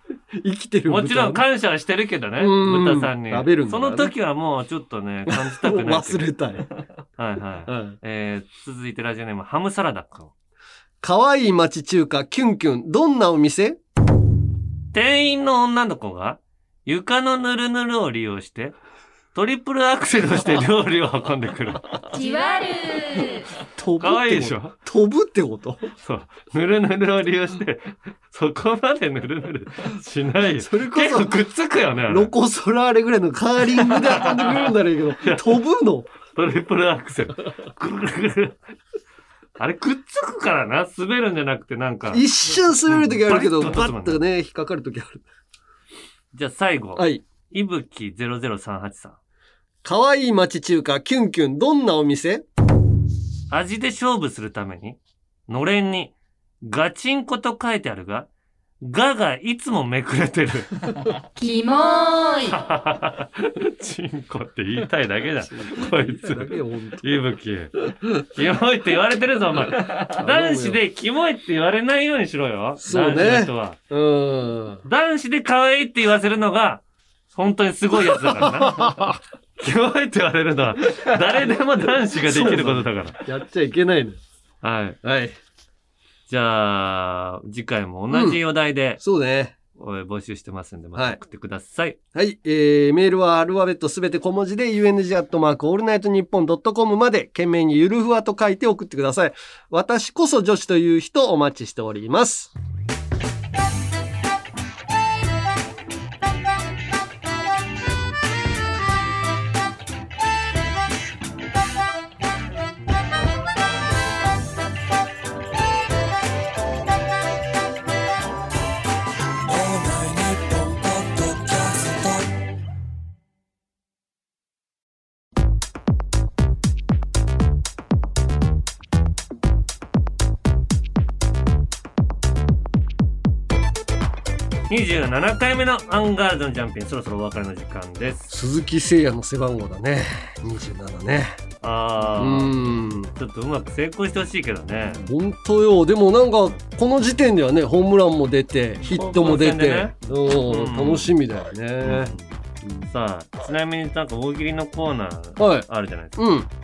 う。生きてるもちろん豚感謝はしてるけどね、うん豚さんに。食べるんだそからのね時はもうちょっとね、感じたくない。忘れたい。はいはい。えー、続いてラジオネーム、ハムサラダくん。可愛い町中華、キュンキュン、どんなお店店員の女の子が床のぬるぬるを利用して、トリプルアクセルをして料理を運んでくる。じわる飛ぶってこと可愛いでしょ飛ぶってことそう。ぬるぬるを利用して、そこまでぬるぬるしないよ。それこそ結構くっつくよね。あれロコ・ソラーレぐらいのカーリングで遊んでくれるんだろうけど、飛ぶのトリプルアクセル。ぐるぐるぐるあれくっつくからな。滑るんじゃなくてなんか。一瞬滑る時あるけど、うんバッとね、引っかかる時ある。じゃあ最後。はい。いぶき0038さん。可愛い町中華、キュンキュン、どんなお店味で勝負するために、のれんに、ガチンコと書いてあるが、ガがいつもめくれてる。キモーい。チンコって言いたいだけだ。こいつ。いぶき。キ当モいって言われてるぞ、お前。男子でキモいって言われないようにしろよ。そう男子のね人は。。うん。男子で可愛いって言わせるのが、本当にすごいやつだからな。キモいって言われるのは、誰でも男子ができることだから。やっちゃいけないの。はい。はい。じゃあ、次回も同じお題で、そうね。募集してますんで、また送ってください。はい、えー、メールはアルファベットすべて小文字で UNG アットマークオールナイトニッポンドットコムまで懸命にゆるふわと書いて送ってください。私こそ女子という人お待ちしております。 27回目のアンガールズのジャンピンそろそろお別れの時間です鈴木誠也の背番号だね。27ね。あうーちょっとうまく成功してほしいけどね本当よ。でもなんか、この時点ではね、ホームランも出て、ヒットも出て、そううん、楽しみだよね。さあちなみになんか大喜利のコーナーはいあるじゃないですか、うん、